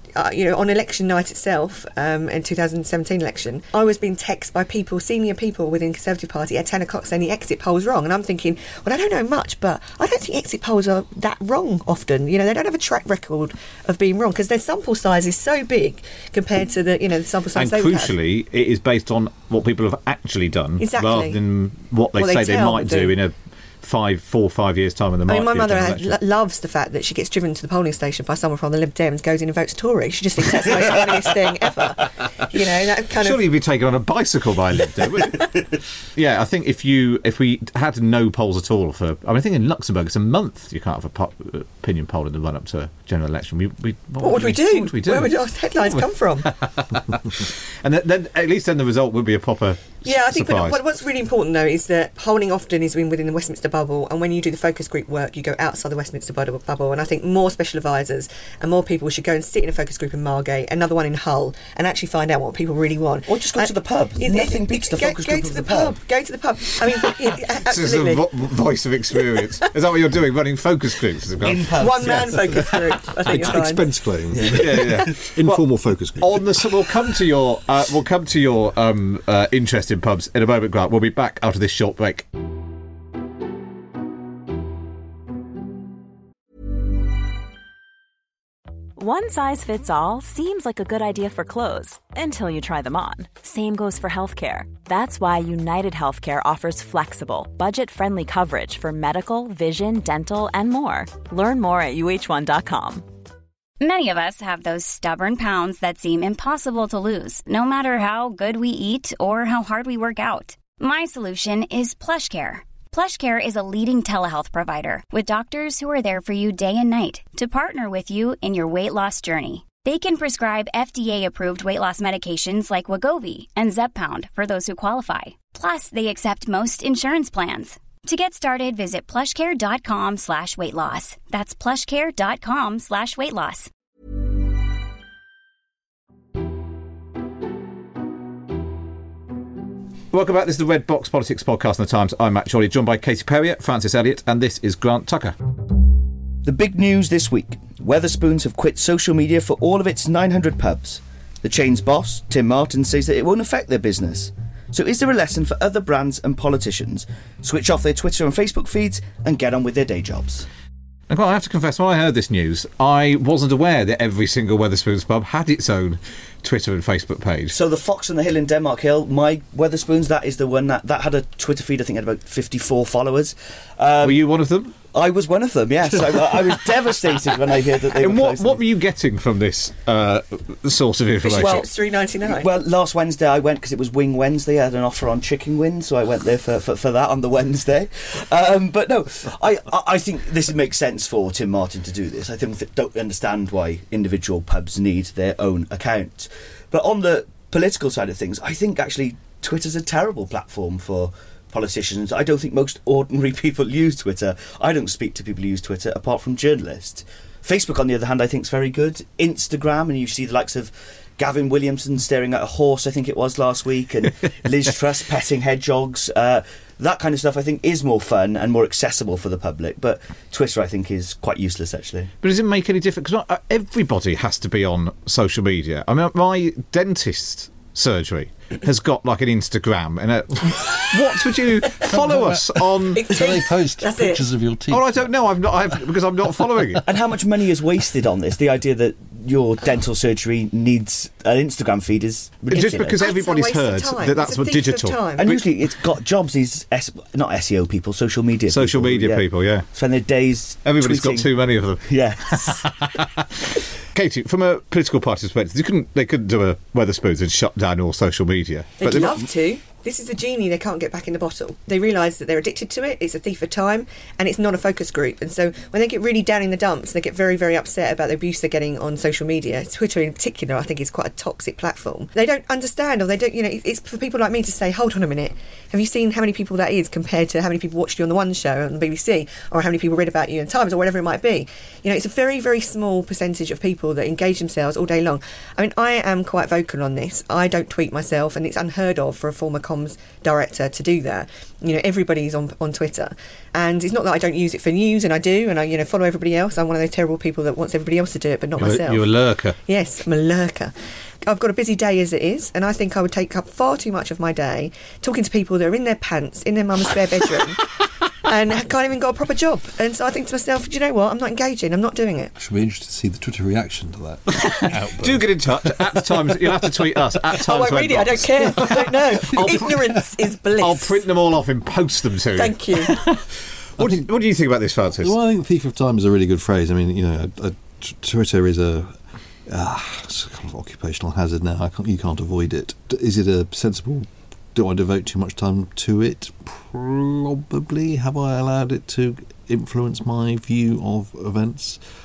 uh, you know, on election night itself, um, in 2017 election, I was being texted by people, senior people within Conservative Party at 10 o'clock saying the exit poll's wrong. And I'm thinking, well, I don't know much, but I don't think exit polls are that wrong often. You know, they don't have a track record of being wrong because their sample size is so big compared to the, you know, the sample size and they crucially, it is based on what people have actually done Exactly. rather than what they What say they, tell might do in a five, four, five years' time when there I mean, my mother had, lo- loves the fact that she gets driven to the polling station by someone from the Lib Dems, goes in and votes Tory. She just thinks that's the most funniest thing ever. You know, that kind Surely of. Surely you'd be taken on a bicycle by a Lib Dem, wouldn't you? yeah, I think if you if we had no polls at all for, I mean, I think in Luxembourg it's a month you can't have a po- opinion poll in the run up to a general election. We, we, What would we do? What would we do? Where would our headlines come from? and then, then at least then the result would be a proper Yeah, I think but what, what's really important though is that polling often is in within the Westminster bubble, and when you do the focus group work, you go outside the Westminster bubble. bubble. And I think more special advisors and more people should go and sit in a focus group in Margate, another one in Hull, and actually find out what people really want. Or just go And- to the pub. It- Nothing it- beats the go, focus go group to of the, the pub. Go to the pub. I mean, yeah, This is a absolutely. vo- voice of experience. is that what you're doing? Running focus groups? In pubs, One man yes. focus group. I think Ex- expense claim. yeah, yeah. Informal focus group. On the, so we'll come to your uh, we'll come to your um, uh, interest in pubs in a moment, Grant. We'll be back after this short break. One size fits all seems like a good idea for clothes until you try them on. Same goes for healthcare. That's why United Healthcare offers flexible, budget friendly coverage for medical, vision, dental, and more. Learn more at uh1.com. Many of us have those stubborn pounds that seem impossible to lose, no matter how good we eat or how hard we work out. My solution is PlushCare. PlushCare is a leading telehealth provider with doctors who are there for you day and night to partner with you in your weight loss journey. They can prescribe FDA-approved weight loss medications like Wegovy and Zepbound for those who qualify. Plus, they accept most insurance plans. To get started, visit plushcare.com slash weight loss. That's plushcare.com slash weight loss. Welcome back. This is the Red Box Politics Podcast in the Times. I'm Matt Chorley, joined by Katie Perrier, Francis Elliott, and this is Grant Tucker. The big news this week Wetherspoons have quit social media for all of its 900 pubs. The chain's boss, Tim Martin, says that it won't affect their business. So, is there a lesson for other brands and politicians? Switch off their Twitter and Facebook feeds and get on with their day jobs. Now, Grant, I have to confess, when I heard this news, I wasn't aware that every single Wetherspoons pub had its own Twitter and Facebook page. So, the Fox on the Hill in Denmark Hill, my Wetherspoons, that is the one that, that had a Twitter feed, I think had about 54 followers. Um, Were you one of them? I was one of them, yes. I, I was devastated when I heard that they And were what, closing what were you getting from this uh, source of information? Well, It's three ninety nine. Well, last Wednesday I went because it was Wing Wednesday. I had an offer on chicken wings, so I went there for, for, for that on the Wednesday. Um, but no, I, I I think this makes sense for Tim Martin to do this. I think that don't understand why individual pubs need their own account. But on the political side of things, I think actually Twitter's a terrible platform for politicians. I don't think most ordinary people use Twitter. I don't speak to people who use Twitter apart from journalists. Facebook, on the other hand, I think is very good. Instagram, and you see the likes of Gavin Williamson staring at a horse, I think it was last week, and Liz Truss petting hedgehogs. Uh, that kind of stuff, I think, is more fun and more accessible for the public. But Twitter, I think, is quite useless, actually. But does it make any difference? Because everybody has to be on social media. I mean, my dentist surgery has got like an Instagram and a. what would you follow us on? Big So they post That's pictures it. of your teeth. Oh, I don't know. I'm not I've, because I'm not following it. And how much money is wasted on this? The idea that your dental surgery needs an Instagram feed is ridiculous. Just because That's everybody's heard time. that that's It's what digital. and usually it's got jobs, these S- not SEO people, social media Social people, media people, yeah. Spend their days. Everybody's got too many of them. Yes. Katie, from a political party perspective, you couldn't they couldn't do a Wetherspoons and shut down all social media. They'd they've love got- to. This is a genie they can't get back in the bottle. They realise that they're addicted to it, it's a thief of time, and it's not a focus group. And so when they get really down in the dumps, they get very, very upset about the abuse they're getting on social media. Twitter, in particular, I think is quite a toxic platform. They don't understand, or they don't, you know, it's for people like me to say, hold on a minute, have you seen how many people that is compared to how many people watched you on the One Show on the BBC, or how many people read about you in Times, or whatever it might be? You know, it's a very, very small percentage of people that engage themselves all day long. I mean, I am quite vocal on this. I don't tweet myself, and it's unheard of for a former comms director to do that. You know, everybody's on on Twitter, and it's not that I don't use it for news, and I do, and I you know follow everybody else. I'm one of those terrible people that wants everybody else to do it, but not You're, myself. you're a lurker. Yes, I'm a lurker. I've got a busy day as it is, and I think I would take up far too much of my day talking to people that are in their pants in their mum's spare bedroom and can't even got a proper job. And so I think to myself, do you know what? I'm not engaging. I'm not doing it. I should be interested to see the Twitter reaction to that. Do get in touch at the Times. You'll have to tweet us at Times. I won't read it. I don't care. I don't know. Ignorance is bliss. I'll print them all off and post them to you. Thank you. What do, what do you think about this, Francis? Well, I think the thief of time is a really good phrase. I mean, you know, a, a, t- Twitter is a, uh, it's a kind of occupational hazard now. Can't, you can't avoid it. Is it a sensible? Do I devote too much time to it? Probably. Have I allowed it to influence my view of events